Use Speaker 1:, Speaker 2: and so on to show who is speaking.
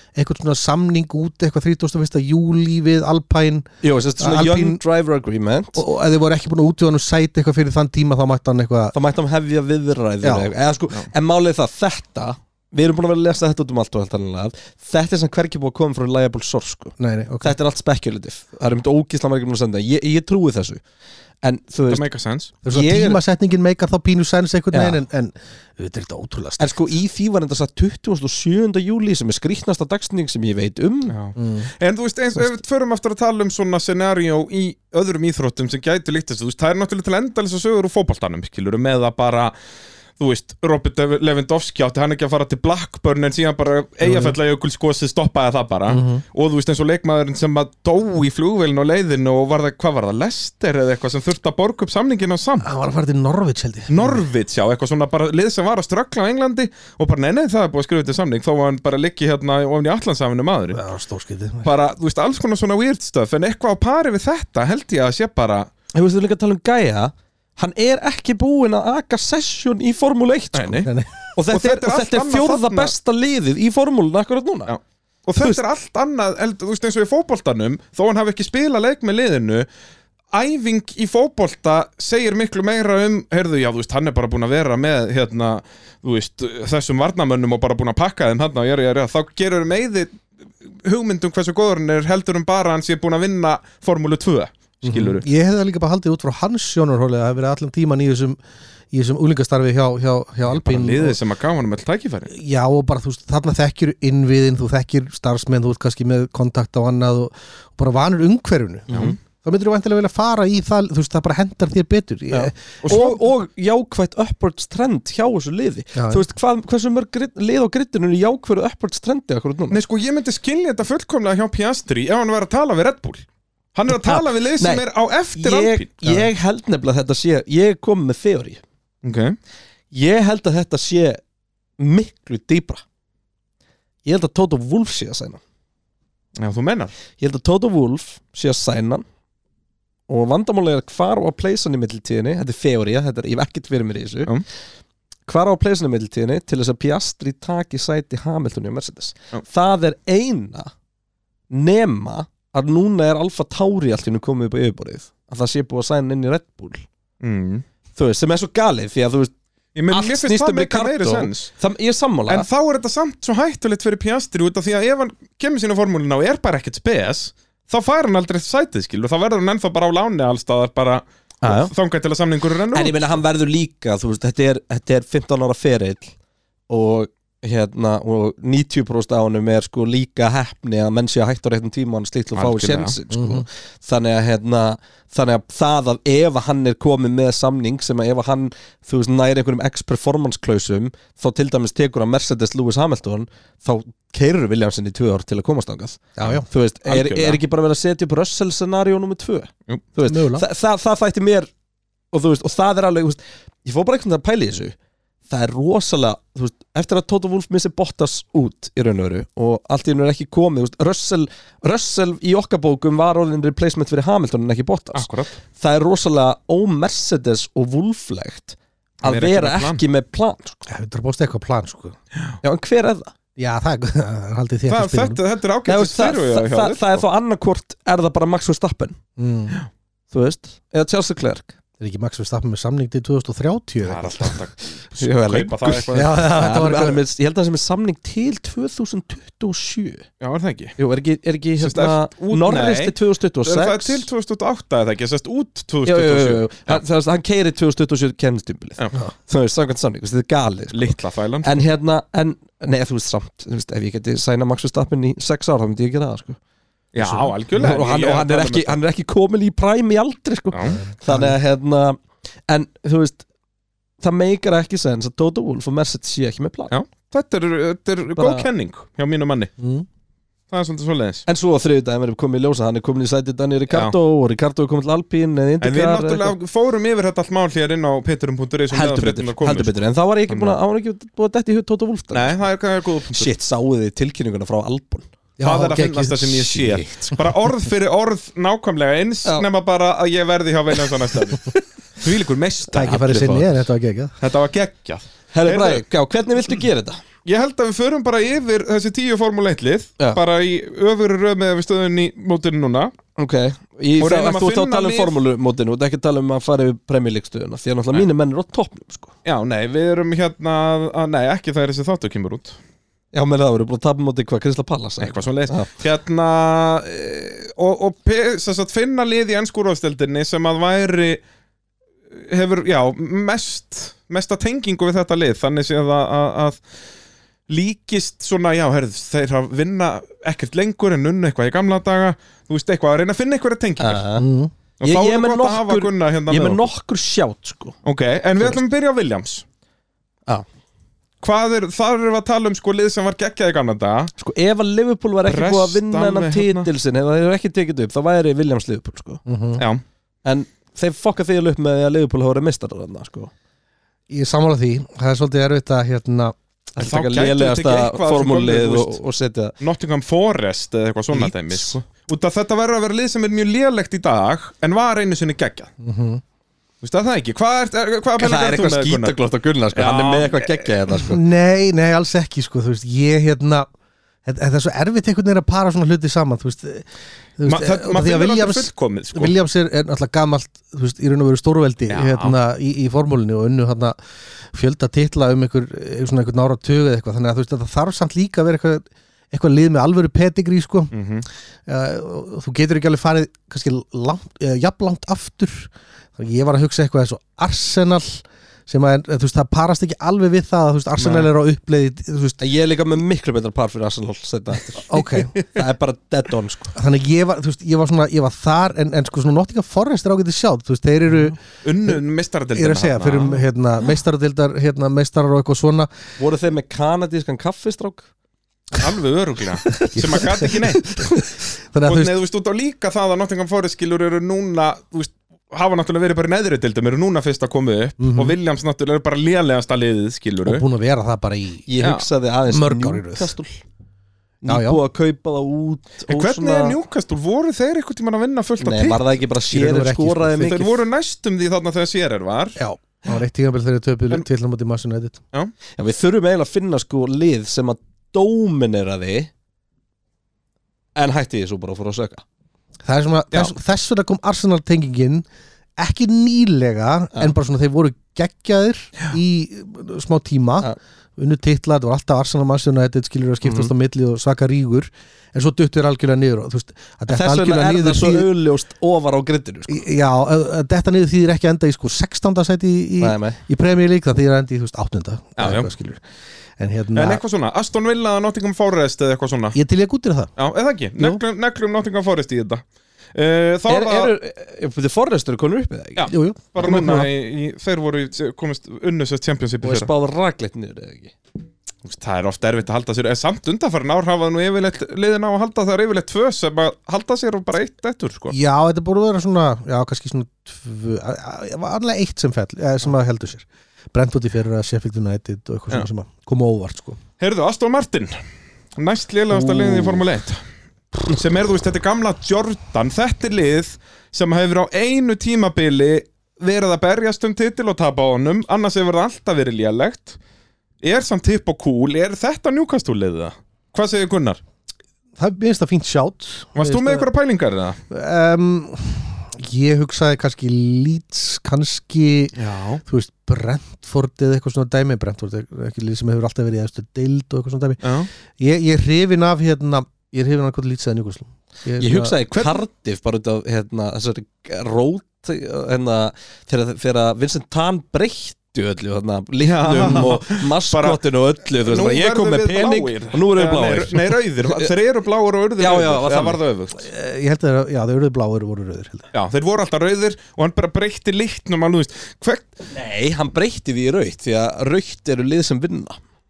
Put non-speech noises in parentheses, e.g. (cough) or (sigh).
Speaker 1: eitthvað svona samning út eitthvað 31. júli við Alpine
Speaker 2: Jó, þess að svona
Speaker 1: Alpine-
Speaker 2: Young Driver Agreement
Speaker 1: og, og ef þið voru ekki búin að útjóða hann sæti eitthvað fyrir þann tíma þá mætti hann eitthvað
Speaker 2: þá mætti hann hefja viðræður
Speaker 1: Já.
Speaker 2: eða- eða sko, en málið er það þetta við erum búin að vera að lesa þetta út um allt og allt annað þetta er sem hverki búið að koma frá reliable source sko.
Speaker 1: nei, nei, okay.
Speaker 2: þetta er allt speculative það er um þetta ógísla margir búin að senda ég, ég trúi þessu en þú
Speaker 3: það
Speaker 2: veist
Speaker 3: make a sense
Speaker 1: það er svona
Speaker 2: ég er-
Speaker 1: tímasetningin meikar þá pínu sæns eitthvað
Speaker 2: Já.
Speaker 1: ja. en, en þetta er þetta ótrúlega
Speaker 2: En sko í því var enda satt 27. júli sem er skrýtnasta dagstning sem ég veit um
Speaker 3: Já.
Speaker 1: mm.
Speaker 3: En þú veist, eins, ef við förum aftur að tala um svona scenario í öðrum íþróttum sem gæti líkt þessu, þú veist, það er náttúrulega til endalins að sögur úr fótboltanum, skilur, með að bara þú veist, Robert Dev- Lewandowski átti hann ekki að fara til Blackburn en síðan bara eigafella jökul skosið stoppaði það bara og þú veist eins og leikmaðurinn sem að dó í flugvelin og leiðin og var það, hvað var það, Lester eða eitthvað sem þurfti að borga upp samningin á samt
Speaker 1: hann var að fara til Norvits held ég
Speaker 3: Norvits, já, eitthvað svona bara lið sem var að ströggla á Englandi og bara nei, nei, það er búið að skrifa þetta samning þó að hann bara liggi hérna ofin í allansafinu maður
Speaker 1: það var stórskyldið
Speaker 3: bara, þú veist, alls konar svona weird stuff en eitthvað á pari við þetta held ég að sé bara
Speaker 2: Þú veist þú líka að tala um Gaia hann er ekki búin að aka session í Formule 1 sko.
Speaker 3: nei, nei.
Speaker 2: og þetta,
Speaker 3: Og þetta
Speaker 2: er,
Speaker 3: er
Speaker 2: og
Speaker 3: allt
Speaker 2: þetta er
Speaker 3: annað
Speaker 2: fjórða
Speaker 3: þarna.
Speaker 2: besta liðið í formúlun akkurat núna
Speaker 3: Já. og þetta er allt annað, held, þú veist, eins og í fótboltanum þó hann hafi ekki spilað leik með liðinu æfing í fótbolta segir miklu meira um, heyrðu, já, þú veist, hann er bara búin að vera með, hérna, þú veist, þessum varnamönnum og bara búin að pakka þeim hann og ég er, þá gerur meði hugmyndum um hversu góður hann er heldur um bara hann sé búin að vinna Formúlu 2 skiluru.
Speaker 1: Ég hefði það líka bara haldið út frá hans sjónarhóli að hafa verið allan tíman í þessum í þessum úlingastarfi hjá, hjá, hjá
Speaker 3: Bara
Speaker 1: Alpín
Speaker 3: liðið sem að gaf hann með tækifæri.
Speaker 1: Já og bara þú veist, þarna þekkir innviðin þú þekkir starfsmenn, þú ert kannski með kontakt á annað og, og bara vanur umhverfinu mm. þá myndir þú vantilega vilja fara í það þú veist, það bara hendar þér betur ég,
Speaker 2: Og, og, og jákvætt upwards trend hjá þessu liði
Speaker 1: Já,
Speaker 2: þú veist hvað, hversu mörg grid, lið á grittinu er jákvæðu upwards trendi akkurat núna
Speaker 3: Nei, sko, ég myndi skilja þetta fullkomlega hjá Piastri ef hann var að tala við Red Bull. Hann er að tala við lið sem
Speaker 2: Nei.
Speaker 3: er á eftir
Speaker 2: ég, ég held nefnilega að þetta sé ég kom með theory
Speaker 3: Alpín.
Speaker 2: ég held að þetta sé miklu dýbra ég held að Toto Wolff sé að sæna hann.
Speaker 3: Ok, já, þú mennar.
Speaker 2: ég held að Toto Wolff sé að sæna hann og vandamálega er hvar á að pleysa hann í mittiltíðinni þetta er theory, þetta er, ég hef ekkert fyrir mér í þessu
Speaker 3: Já.
Speaker 2: hvar á að pleysa hann í mittiltíðinni til þess að Piastri taki sæti Hamilton í Mercedes
Speaker 3: Já.
Speaker 2: það er eina nema að núna er Alfa Tauri allt í hennu komið upp á yfirborðið að það sé búið að sæna hann inn í Red Bull
Speaker 3: Mm.
Speaker 2: þú veist, sem er svo galið því að þú veist,
Speaker 3: Ég menn,
Speaker 2: Allt
Speaker 3: mér
Speaker 2: snýst
Speaker 3: finnst það
Speaker 2: um
Speaker 3: meika meiri
Speaker 2: Ricardo.
Speaker 3: sens.
Speaker 2: það, ég er sammála
Speaker 3: En þá er þetta samt svo hættulegt fyrir Piastri út af því að ef hann kemur sína formúlina og er bara ekkert spes, þá fær hann aldrei sætið, skil, og þá verður hann ennþá bara á láni allstaðar bara
Speaker 2: Já, já.
Speaker 3: þangað til að samningur er
Speaker 2: En
Speaker 3: ennur.
Speaker 2: ég meina hann verður líka, þú veist, þetta er, þetta er 15 ára ferill og hérna, og 90% á honum er sko líka heppni að menn sé að hættu á réttum tíma hann slíkt og fái
Speaker 3: Algjörlega.
Speaker 2: sjensin sko. þannig að hérna, þannig að það að ef að hann er komið með samning sem að ef að hann, þú veist, næri einhverjum ex-performance klausum, þá til dæmis tekur að Mercedes Lewis Hamilton þá keirur Williamson í tvö ár til að komast ángað
Speaker 1: Já, já.
Speaker 2: þú veist, er,
Speaker 3: Algjörlega.
Speaker 2: er ekki bara verið að setja upp Russell scenario nummer tvö
Speaker 3: Jú.
Speaker 2: Þú veist,
Speaker 1: Mögulega.
Speaker 2: þa þa það þætti mér og þú veist, og það er alveg, þú veist, ég fór bara einhvern veginn að pæla í þessu það er rosalega, þú veist, eftir að Toto Wolff missi Bottas út í raun og veru og allt í raun er ekki komið, þú veist, Russell Russell í okkar bókum var orðin replacement fyrir Hamilton en ekki Bottas
Speaker 3: Akkurat.
Speaker 2: það er rosalega ómercedes og Wolfflegt
Speaker 3: Að
Speaker 2: að vera
Speaker 3: vera ekki með plan.
Speaker 2: ekki með plan sko.
Speaker 1: ég hefði bóst eitthvað plan sko.
Speaker 2: já, en hver er það?
Speaker 1: Já, það er- það er (laughs) haldið þér
Speaker 3: Það, þetta, þetta er
Speaker 2: Það,
Speaker 3: ágættis
Speaker 2: það, það, það, það er
Speaker 3: sko.
Speaker 2: þá annarkvort er það bara Max Verstappen,
Speaker 1: mm.
Speaker 2: þú veist eða Chelsea Clerk
Speaker 1: Er ekki Max við stappin með samning til
Speaker 3: Það
Speaker 1: 2030 Já,
Speaker 3: er alltaf hægt
Speaker 2: Ég var
Speaker 3: að kaupa það eitthvað.
Speaker 1: já, þetta
Speaker 2: Hann,
Speaker 1: var
Speaker 2: hann, er
Speaker 1: eitthvað
Speaker 2: með, ég held að það sem er samning til 2027
Speaker 3: Já, er það ekki?
Speaker 2: Jú, er ekki, er ekki
Speaker 3: Sest,
Speaker 2: hérna,
Speaker 3: eftir- út-
Speaker 2: Norris
Speaker 3: nei.
Speaker 2: til
Speaker 3: Það er
Speaker 2: 2026
Speaker 3: til 2008 eða ekki, sérst út
Speaker 2: Jú, jú, jú,
Speaker 3: 2027
Speaker 2: jú. Hann, það, hann keiri 2027 kemstumbilið
Speaker 3: Já.
Speaker 2: Það er samkvæmt samning, þú veist, þetta er galið sko.
Speaker 3: Litla þælan
Speaker 2: En hérna, en, nei þú veist samt þú veist, Ef ég geti sæna Max Verstappen í 6 ára þá myndi ég gera það sko.
Speaker 3: Já, algjörlega
Speaker 2: Og, hann,
Speaker 3: Ég
Speaker 2: og hann, er
Speaker 3: að tala
Speaker 2: ekki,
Speaker 3: um
Speaker 2: hann er ekki komin í præmi aldrei sko.
Speaker 3: þetta.
Speaker 2: Þannig að hérna En þú veist Það meikar ekki sens að Dodo Wolf og Mercedes sé ekki með plan
Speaker 3: Já. Já, þetta er, þetta er
Speaker 2: Bara-
Speaker 3: góð kenning hjá mínu manni
Speaker 1: Mm.
Speaker 3: Það er svolítið svoleiðis
Speaker 2: En svo á þriðu daginn verðum komið í ljósa, hann er komin í sætið Danny Ricardo og Ricardo er komin til Alpín eða
Speaker 3: En við
Speaker 2: Indikar
Speaker 3: náttúrulega fórum yfir þetta allt mál hér inn á peterum.is um
Speaker 2: heldur
Speaker 3: meðan
Speaker 2: betur,
Speaker 3: fréttirnar komu.
Speaker 2: heldur betur, en það var ég ekki búin að, hann var ekki búin að detti í hut Tóta Wolf
Speaker 3: sko. Nei, það er, það er góð punktur
Speaker 2: Shit, sáu þið tilkynninguna frá Albon
Speaker 1: Já,
Speaker 3: það er að
Speaker 1: geggjað.
Speaker 3: finnast það sem ég
Speaker 2: sko.
Speaker 3: sé bara orð fyrir orð nákvæmlega eins
Speaker 2: Já.
Speaker 3: nema bara að ég verði hjá veinu á næsta
Speaker 2: (laughs)
Speaker 3: því líkur mest
Speaker 1: Tækifæri sinni en þetta var geggjað
Speaker 3: þetta var geggjað
Speaker 2: Herri
Speaker 3: Heyrðu.
Speaker 2: Bræk, já, hvernig viltu gera þetta?
Speaker 3: Ég held að við förum bara yfir þessi tíu formúleitlið
Speaker 2: Já.
Speaker 3: bara í öfuru röð með við stöðun í mótinu núna
Speaker 2: Ok, í,
Speaker 3: Og
Speaker 2: þá,
Speaker 3: reynum að
Speaker 2: þú ert þá að
Speaker 3: finna
Speaker 2: tala um
Speaker 3: lið-
Speaker 2: formúlumótinu og þetta er ekki að tala um að fara yfir premjölíkstöðuna því að náttúrulega mínir menn eru á toppnum sko.
Speaker 3: Já, nei, við erum hérna að, Nei, ekki það er þessi þáttu kemur út
Speaker 2: Já, með það voru búin að tapa móti hvað Kristla Pallas eða
Speaker 3: Eitthvað svo leið
Speaker 2: Já.
Speaker 3: Hérna e, Og, og pe- sem sagt, finna lið í ennskúróðstildinni sem að væri hefur, já, mest mesta tengingu við þetta lið þannig séð að, að, að líkist svona, já, herrð, þeir að vinna ekkert lengur en unna eitthvað í gamla daga þú veist eitthvað, að reyna að finna eitthvað tengingar
Speaker 2: eitthvað.
Speaker 1: mm.
Speaker 3: og
Speaker 2: Ég-
Speaker 3: þá
Speaker 2: ég
Speaker 3: er
Speaker 2: er með
Speaker 3: gott að hafa
Speaker 2: nokkur-
Speaker 3: Gunna hérna
Speaker 2: Ég er
Speaker 3: með
Speaker 2: með
Speaker 3: okkur.
Speaker 2: nokkur sjátt sko.
Speaker 3: Ok, en við ætlum að byrja á Williams
Speaker 2: Já.
Speaker 3: Hvað er, þar erum við að tala um sko lið sem var geggjað í gamla daga
Speaker 2: sko Ef að Liverpool var ekki búið að vinna
Speaker 3: Prestan
Speaker 2: hennan
Speaker 3: við hérna.
Speaker 2: titilsin eða þeir eru ekki tekið upp þá væri Williams Liverpool sko.
Speaker 1: mhm.
Speaker 3: Já,
Speaker 2: en þeir fokka því upp með því að Liverpool hafa verið mistarar þarna sko.
Speaker 1: Ég sammála því, það er svolítið erfitt að hérna,
Speaker 2: Það er
Speaker 3: Þá
Speaker 2: taka
Speaker 3: gæti þetta
Speaker 2: lélegasta
Speaker 3: ekki eitthvað sem
Speaker 2: formúlið
Speaker 3: gömlu, þú
Speaker 2: og, og setja
Speaker 3: Nottingham Forest eða eitthvað svona
Speaker 2: Leeds.
Speaker 3: dæmi sko. Út af þetta verður að vera lið sem er mjög lélegt í dag en var einu sinni geggjað
Speaker 1: Mhm.
Speaker 3: Þú veist það það ekki, hvað er, er hvað
Speaker 2: Það er eitthvað skítaglótt á Gunnar sko.
Speaker 3: Já.
Speaker 2: hann er með eitthvað geggja þetta sko.
Speaker 1: Nei, nei, alls ekki sko, þú veist, ég hérna þetta- Þetta er svo erfitt einhvern veginn að para svona hluti saman Þú veist, þú
Speaker 3: Ma, það,
Speaker 1: út af
Speaker 3: maður
Speaker 1: því að
Speaker 3: finnur
Speaker 1: Williams-
Speaker 3: alltaf fullkomið sko.
Speaker 1: Williams er, er náttúrulega gamalt þú veist, í raun og veru stórveldi
Speaker 3: Já.
Speaker 1: hérna, í, í formúlinu og unnu hérna, fjölda titla um einhver, einhver, svona einhver nára tögu eða eitthvað þannig að þú veist að það þarf samt líka að vera eitthvað, eitthvað lið með alvöru petigrí sko. mm
Speaker 3: Mhm.
Speaker 1: þú getur ekki alveg farið kannski langt, eh, jafn langt aftur þannig að ég var að hugsa eitthvað eins og Arsenal sem að eh, þú veist, það parast ekki alveg við það að þú veist, Arsenal
Speaker 3: Nei.
Speaker 1: er á uppleiði þú veist,
Speaker 2: En Ég er líka með miklu betra par fyrir Arsenal setna eftir.
Speaker 3: (laughs)
Speaker 1: ok,
Speaker 2: Það er bara dead on sko.
Speaker 1: þannig að ég var, þú veist, ég var svona ég var þar, en, en sko svona Nottingham Forest er ágætið sjálf, þú veist, þeir eru
Speaker 3: Mm. Unnu
Speaker 1: Ég er að segja, fyrir um
Speaker 3: mistaradeldina
Speaker 1: hérna, meistaradildar, hérna, meistarar og eitthvað svona
Speaker 2: Voru þeir með kanadískan kaffistrák?
Speaker 3: Alveg
Speaker 1: (laughs)
Speaker 3: öruglega sem að gæti ekki neitt og
Speaker 1: Þannig að þú
Speaker 3: neðu,
Speaker 1: veist,
Speaker 3: þú veist, út á líka það að Nottingham Forest skilur eru núna, þú veist hafa náttúrulega verið bara í neðri dildum, eru núna fyrst að koma upp og Williams náttúrulega eru bara lélegasta liðið skilur
Speaker 1: og búin að vera það bara í
Speaker 2: Ég
Speaker 3: Já.
Speaker 2: hugsaði aðeins
Speaker 1: Mörg ár í röð.
Speaker 2: Newcastle
Speaker 1: Já, já.
Speaker 2: Nýbúið að kaupa það út
Speaker 3: En
Speaker 2: og
Speaker 3: hvernig
Speaker 2: svona-
Speaker 3: er Newcastle? Voru þeir einhvern tímann að vinna fullt af
Speaker 2: Nei, var það ekki bara
Speaker 1: Í raun og
Speaker 2: sérir
Speaker 1: veru ekki,
Speaker 2: skoraði
Speaker 1: sko.
Speaker 3: Þeir
Speaker 2: mikið
Speaker 3: voru næstum því þarna þegar Sérer var
Speaker 1: Já, það var eitt tíðanbel þegar töpuð
Speaker 3: En-
Speaker 1: til hann mútið Mass United
Speaker 2: Já, Við þurfum eiginlega að finna sko lið sem að dóminera því En hætti ég svo bara og fór að söka
Speaker 1: Það er svona,
Speaker 3: Já.
Speaker 1: þess, þess vegna kom Arsenal tengingin ekki nýlega, en bara svona þeir voru geggjaðir í uh, smá tíma
Speaker 2: Já. Mhm.
Speaker 1: unnu titla, þetta var alltaf Arsenal Mass United skilur að skiptast á milli og svaka rígur en svo duttur algjörlega niður og þú veist, að þetta
Speaker 2: Þess vegna
Speaker 1: algjörlega
Speaker 2: er
Speaker 1: niður
Speaker 2: það svo
Speaker 1: þýðir-
Speaker 2: auðljóst ofar á grittinu sko.
Speaker 1: Já, að- að þetta niður þýðir ekki að enda í sko 16. sæti í, í
Speaker 2: Nei, nei.
Speaker 1: í Premier League það þýðir endi í þú veist áttunda
Speaker 3: Já,
Speaker 1: eða
Speaker 3: já.
Speaker 1: eitthvað, skilur. en hérna
Speaker 3: En eitthvað svona, Aston Villa, Nottingham Forest eða eitthvað svona
Speaker 1: ég til ég gútir það
Speaker 3: Já, eða ekki, neglum, neglum Nottingham Forest í þetta uh, Þá
Speaker 2: Er,
Speaker 3: var
Speaker 2: er, er, er forrestur konur uppið það
Speaker 3: Já.
Speaker 2: ekki?
Speaker 1: jú, jú.
Speaker 3: bara
Speaker 1: Komum
Speaker 3: núna
Speaker 1: núna.
Speaker 3: í, í, Þeir voru í- komist unnusest championship í
Speaker 2: Og er
Speaker 3: fyrra
Speaker 2: spáð ræklegt niður eða ekki?
Speaker 3: Þú veist, Það er ofta erfitt að halda sér en Samt undanfærin ár hafa nú yfirleitt liðin á að halda það er yfirleitt tvö sem að halda sér og bara eitt ettur sko
Speaker 1: já, þetta búið að vera svona já, kannski svona tvö, að- að- það var alveg eitt sem, fell, eh, sem að heldur sér Brentford í fyrra, Sheffield United og eitthvað
Speaker 3: Já.
Speaker 1: svona sem að koma óvart sko.
Speaker 3: Heyrðu, Aston Martin Næst liðlegasta
Speaker 2: Ú.
Speaker 3: liðið í Formule 1 Sem er, þú veist, þetta er gamla Jordan Þetta er lið sem hefur á einu tímabili verið að berjast um titil og tapa á honum annars hefur það alltaf verið lélegt Er samt hipp og cool, er þetta Newcastle liðið það? Hvað segir Gunnar?
Speaker 1: það minnst það fínt sjátt eh,
Speaker 3: Varst þú með einhverja pælingar eða?
Speaker 1: ég hugsaði kannski Leeds kannski
Speaker 3: Já
Speaker 1: þú veist, Brentford eða eitthvað svona dæmi Brentford er ekki lið sem hefur alltaf verið í eðstu deild og eitthvað svona dæmi Ég, ég er hrifin af hérna Ég er hrifin af hvort lýtsaði Newcastle
Speaker 2: Ég hugsaði Cardiff bara út af hérna, þessari rót hérna, þegar, þegar Vincent Tan breyttu öllu þarna, litnum
Speaker 3: Já.
Speaker 2: og maskotinu og öllu þú veist,
Speaker 3: Nú
Speaker 2: bara, ég kom
Speaker 3: verðum
Speaker 2: með
Speaker 3: við
Speaker 2: pening
Speaker 3: bláir.
Speaker 2: og nú eru við
Speaker 3: Eða,
Speaker 2: bláir
Speaker 3: Nei, nei, rauðir, þeir eru bláir og urðu
Speaker 2: Já, já,
Speaker 3: rauðir.
Speaker 2: var
Speaker 3: Eða
Speaker 2: þannig.
Speaker 3: var það öfugt
Speaker 1: Eh, Ég held að já, þau eruðu bláir og voru rauðir held ég.
Speaker 3: Já, þeir voru alltaf rauðir og hann bara breytti litnum alveg, þú veist, hvern,
Speaker 2: Nei, hann breytti því í raukt því að raukt eru lið sem vinna